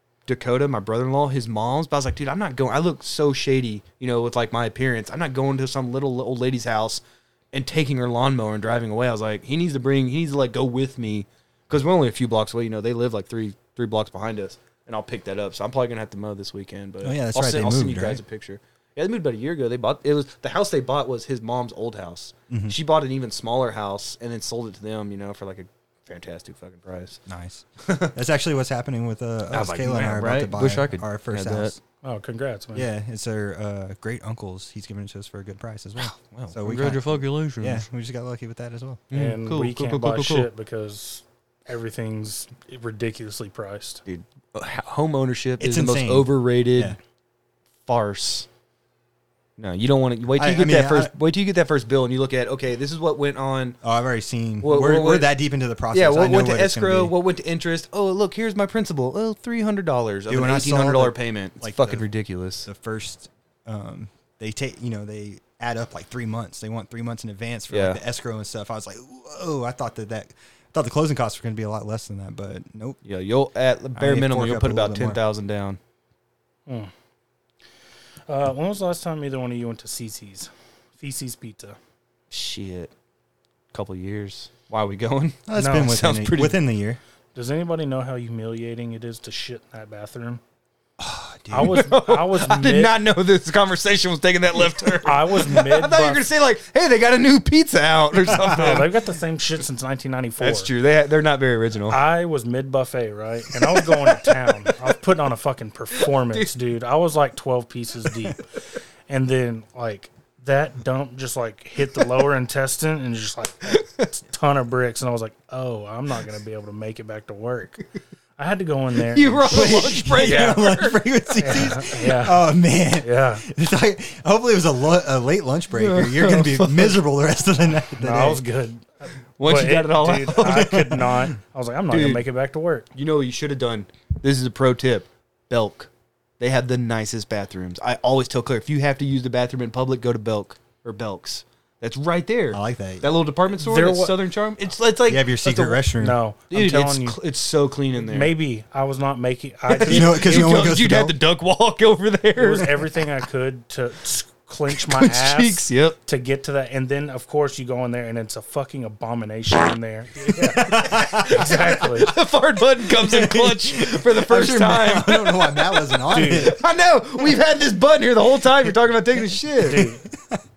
Dakota, my brother-in-law, his mom's. But I was like, dude, I'm not going. I look so shady, you know, with like my appearance. I'm not going to some little old lady's house and taking her lawnmower and driving away. I was like, he needs to bring. He needs to like go with me because we're only a few blocks away. You know, they live like three three blocks behind us. And I'll pick that up. So I'm probably gonna have to mow this weekend. But Oh, yeah, that's I'll right, Send, they I'll send moved, you guys right? a picture. Yeah, they moved about a year ago. They bought it was the house they bought was his mom's old house. Mm-hmm. She bought an even smaller house and then sold it to them, you know, for like a fantastic fucking price. Nice. That's actually what's happening with uh, us. was like, Kayla and I man, are right? about to buy Wish I could our first have that. house. Oh, congrats, man. Yeah, it's our uh, great uncle's. He's giving it to us for a good price as well. Wow. So we got, Congratulations. yeah, we just got lucky with that as well. Mm, And cool, we cool, can't cool, cool, buy cool, cool. shit because everything's ridiculously priced. Dude, h- home ownership It's is the insane. most overrated Yeah. farce. No, you don't want to wait till I- you get I mean, that first I- wait till you get that first bill and you look at okay, this is what went on Oh, I've already seen. Well, we're, well, we're what- that deep into the process. Yeah, I what know went to what it's gonna escrow? be. What went to interest? Oh, look, here's my principal. Oh, three hundred dollars of Dude, an when I eighteen saw hundred dollar that, payment. It's like, fucking the- ridiculous. the first um they take you know they add up like three months they want three months in advance for Yeah. like, the escrow and stuff i was like whoa i thought that that I thought the closing costs were going to be a lot less than that but nope Yeah, you'll at the bare need to minimum fork you'll up put a little about bit more. ten thousand down. Uh, when was the last time either one of you went to CC's? Feces Pizza. Shit, couple years. Why are we going? That's No, been sounds within, the, pretty- within the year Does anybody know how humiliating it is to shit in that bathroom? dude. I was, I was, I mid, did not know this conversation was taking that left turn. I was mid. I thought you were gonna say like, "Hey, they got a new pizza out" or Oh, no, something. they've got the same shit since 1994. That's true. They they're not very original. I was mid buffet, right? And I was going to town. I was putting on a fucking performance, dude. I was like 12 pieces deep. And then, like, that dump just like hit the lower intestine and just like a ton of bricks. And I was like, oh, I'm not going to be able to make it back to work. I had to go in there. you and- were on a lunch break. Yeah. Lunch break with CC's? Yeah. oh man Yeah. It's like- hopefully it was a, lu- a late lunch break or you're going to be miserable the rest of the night the No, I day. was good. Once you But got it all dude, out, I could not. I was like, I'm not going Dude. to make it back to work. You know what you should have done? This is a pro tip. Belk. They have the nicest bathrooms. I always tell Claire, if you have to use the bathroom in public, go to Belk or Belk's. That's right there. I like that. That little department store, There that wa- Southern Charm. It's, it's like you have your that's secret a- restroom No. I'm Dude, it's, telling you. cl- it's so clean in there. Maybe I was not making. I you know because You no one don't- goes you'd to have the Bell. duck walk over it was there. everything I could to s- clench my Clench ass cheeks, yep. to get to that. And then, of course, you go in there and it's a fucking abomination in there. Yeah. exactly. the fart button comes in clutch for the I'm first sure time. Matt- I don't know why Matt wasn't on it. I know. We've had this button here the whole time. You're talking about taking a shit. Dude.